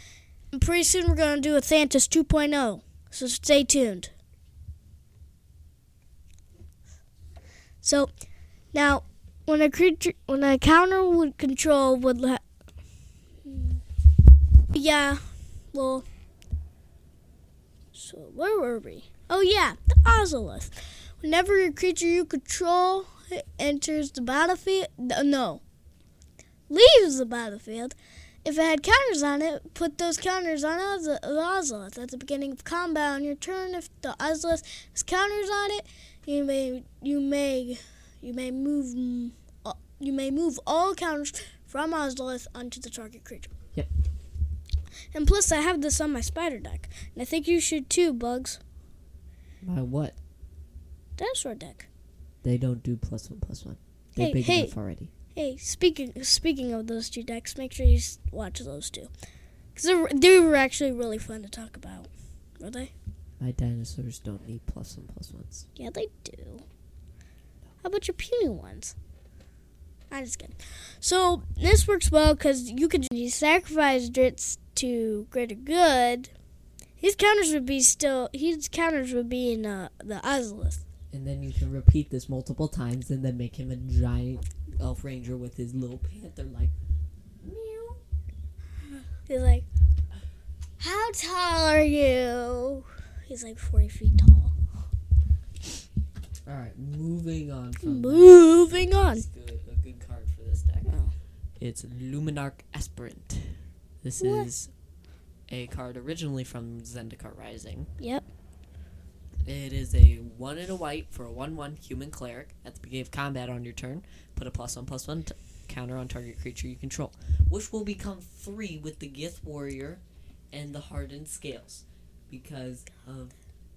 And pretty soon we're gonna do a Thantis 2.0, so stay tuned. So, now when a creature, when a counter would control would let, yeah, well. So where were we? Oh yeah, the Ozolith. Whenever your creature you control enters the battlefield, uh, no, leaves the battlefield, if it had counters on it, put those counters on Oz- the Ozolith at the beginning of combat on your turn. If the Ozolith has counters on it, you may you may you may move mm, uh, you may move all counters from Ozolith onto the target creature. Yep. And plus, I have this on my spider deck, and I think you should too, Bugs. My what? Dinosaur deck. They don't do plus one plus one. They're Hey, big hey. enough already. Hey, speaking speaking of those two decks, make sure you s- watch those two, because they were, they were actually really fun to talk about. Were they? My dinosaurs don't need plus one plus ones. Yeah, they do. How about your puny ones? I'm just kidding. So this works well because you could you sacrifice Dritz to greater good. His counters would be still. His counters would be in uh, the Ozolith. And then you can repeat this multiple times and then make him a giant elf ranger with his little panther like meow. He's like, "How tall are you?" He's like forty feet tall. Alright, moving on Mm-hmm. from that. Moving on. This is good- a good card for this deck. Oh. It's Luminarch Aspirant. This What? is a card originally from Zendikar Rising. Yep. It is a one and a white for a one-one human cleric. At the beginning of combat on your turn, put a plus one plus one t- counter on target creature you control, which will become three with the Gith Warrior and the Hardened Scales because of